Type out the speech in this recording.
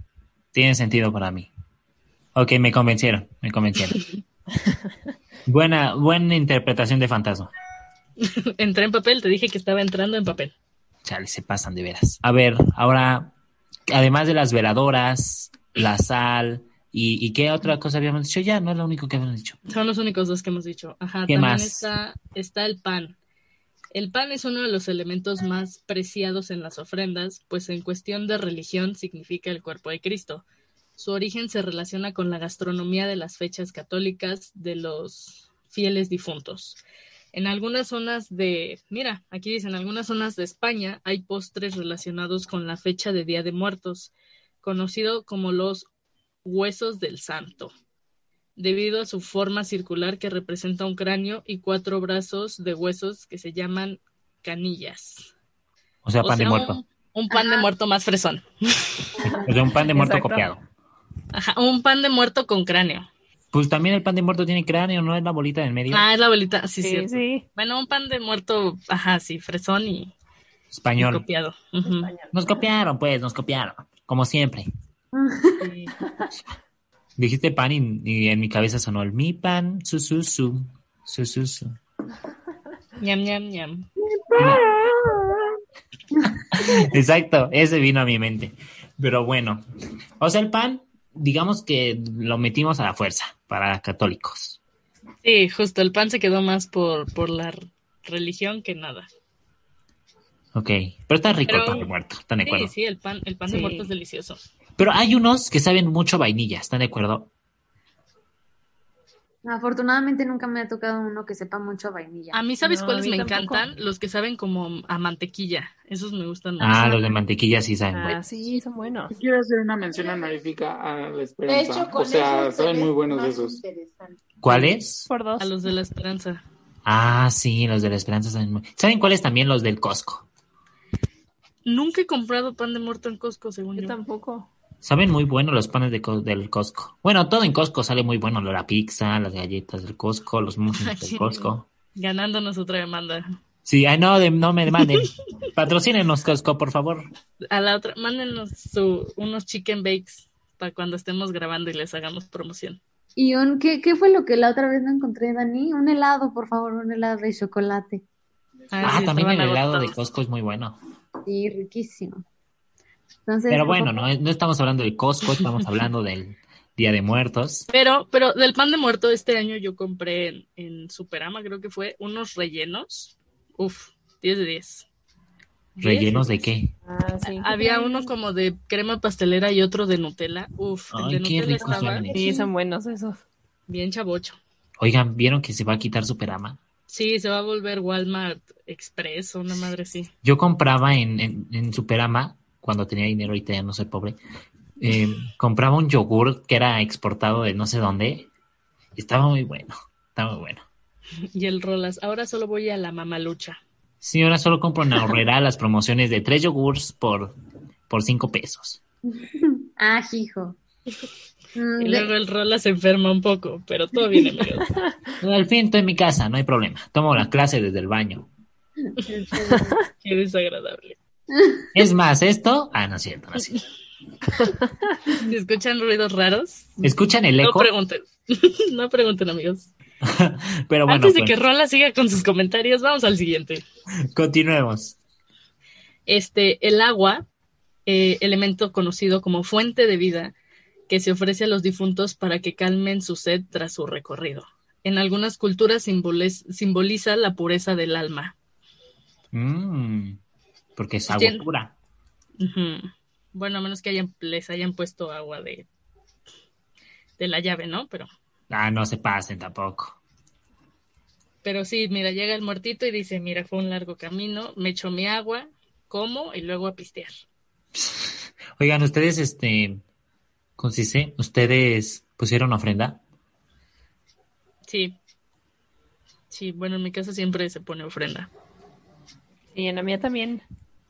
Tiene sentido para mí. Ok, me convencieron, me convencieron. buena, buena interpretación de fantasma. Entré en papel, te dije que estaba entrando en papel. Chale, se pasan de veras. A ver, ahora, además de las veladoras, la sal, y, y qué otra cosa habíamos dicho ya, no es lo único que habíamos dicho. Son los únicos dos que hemos dicho. Ajá, ¿Qué también más? Está, está el pan. El pan es uno de los elementos más preciados en las ofrendas, pues en cuestión de religión significa el cuerpo de Cristo. Su origen se relaciona con la gastronomía de las fechas católicas de los fieles difuntos. En algunas zonas de, mira, aquí dicen, en algunas zonas de España hay postres relacionados con la fecha de Día de Muertos, conocido como los huesos del santo debido a su forma circular que representa un cráneo y cuatro brazos de huesos que se llaman canillas. O sea, O pan sea, de muerto. Un, un pan de muerto más fresón. O sea, un pan de muerto Exacto. copiado. Ajá, un pan de muerto con cráneo. Pues también el pan de muerto tiene cráneo, no es la bolita del medio. Ah, es la abuelita, sí, Sí, cierto. sí. Bueno, un pan de muerto, ajá, sí, fresón y, y Español. copiado. Ujú. Nos copiaron, pues, nos copiaron. Como siempre. Sí. Dijiste pan y, y en mi cabeza sonó el mi pan, su, su, su, su, su, su. ñam, ñam, ñam. Exacto, ese vino a mi mente. Pero bueno, o sea, el pan, digamos que lo metimos a la fuerza para católicos. Sí, justo, el pan se quedó más por, por la r- religión que nada. Ok, pero está rico Pero- el pan de muerto, ¿están de Sí, acuerdo? sí, el pan, el pan de Sí. muerto es delicioso. Pero hay unos que saben mucho vainilla, ¿están de acuerdo? Afortunadamente nunca me ha tocado uno que sepa mucho a vainilla. A mí, ¿sabes No, a cuáles mí me tampoco. encantan? Los que saben como a mantequilla. Esos me gustan mucho. Ah, los de mantequilla sí saben. bueno. Ah, sí, son buenos. Yo quiero hacer una mención honorífica a la De esperanza. hecho, con o sea, esos saben tenés muy buenos más esos. interesante. ¿Cuáles? Por dos. A los de la esperanza. Ah, sí, los de la esperanza saben muy... ¿Saben cuáles también? Los del Costco. Nunca he comprado pan de muerto en Costco, según Yo yo. tampoco. Saben muy bueno los panes de co- del Costco. Bueno, todo en Costco sale muy bueno. La pizza, las galletas del Costco, los muffins Ay, del Costco. Ganándonos otra demanda. Sí, ay, no, de- no me demanden. Patrocínenos, Costco, por favor. A la otra, mándenos su- unos chicken bakes para cuando estemos grabando y les hagamos promoción. ¿Y un qué, qué fue lo que la otra vez no encontré, Dani? Un helado, por favor, un helado de chocolate. Ah, sí, también el estaban helado de agotados. Costco es muy bueno. Sí, riquísimo. Entonces, Pero bueno, no, eh, no estamos hablando del Costco, estamos hablando del Día de Muertos. Pero, pero del pan de muerto este año yo compré en, en Superama, creo que fue, unos rellenos. Uf, 10 de 10. ¿Rellenos de qué? Ah, sí. Había uno como de crema pastelera y otro de Nutella. Uf, el Ay, de qué Nutella ricos estaba suenan. Sí, son buenos esos. bien chabocho. Oigan, ¿vieron que se va a quitar Superama? Sí, se va a volver Walmart Express o una madre así. Yo compraba en, en, en Superama, cuando tenía dinero, ahorita ya no soy pobre, eh, compraba un yogur que era exportado de no sé dónde. y Estaba muy bueno, estaba muy bueno. Y el Rolas. Ahora solo voy a la mamalucha. Sí, ahora solo compro en ahorrera las promociones de tres yogurts por, por cinco pesos. Ah, hijo. Mm, Y de- luego el Rolas se enferma un poco, pero todo bien, amigos. Al fin estoy en mi casa, no hay problema. Tomo la clase desde el baño. Qué desagradable. Es más, esto... Ah, no es cierto, no es cierto. Si escuchan ruidos raros, Escuchan el no eco, pregunten. no pregunten, amigos. pero bueno, Antes de que pues, Rolas siga con sus comentarios, vamos al siguiente. continuemos. Este, el agua, eh, elemento conocido como fuente de vida, que se ofrece a los difuntos para que calmen su sed tras su recorrido. En algunas culturas simboliz- simboliza la pureza del alma. Mm, porque es agua Tiene- pura. Ujú. Bueno, a menos que hayan, les hayan puesto agua de, de la llave, ¿no? Pero, Ah, no se pasen tampoco. pero sí, mira, llega el muertito y dice, mira, fue un largo camino, me echo mi agua, como y luego a pistear. Oigan, ustedes, este, ¿cómo se dice? ¿Ustedes pusieron ofrenda? Sí. Sí, bueno, en mi casa siempre se pone ofrenda. Y en la mía también.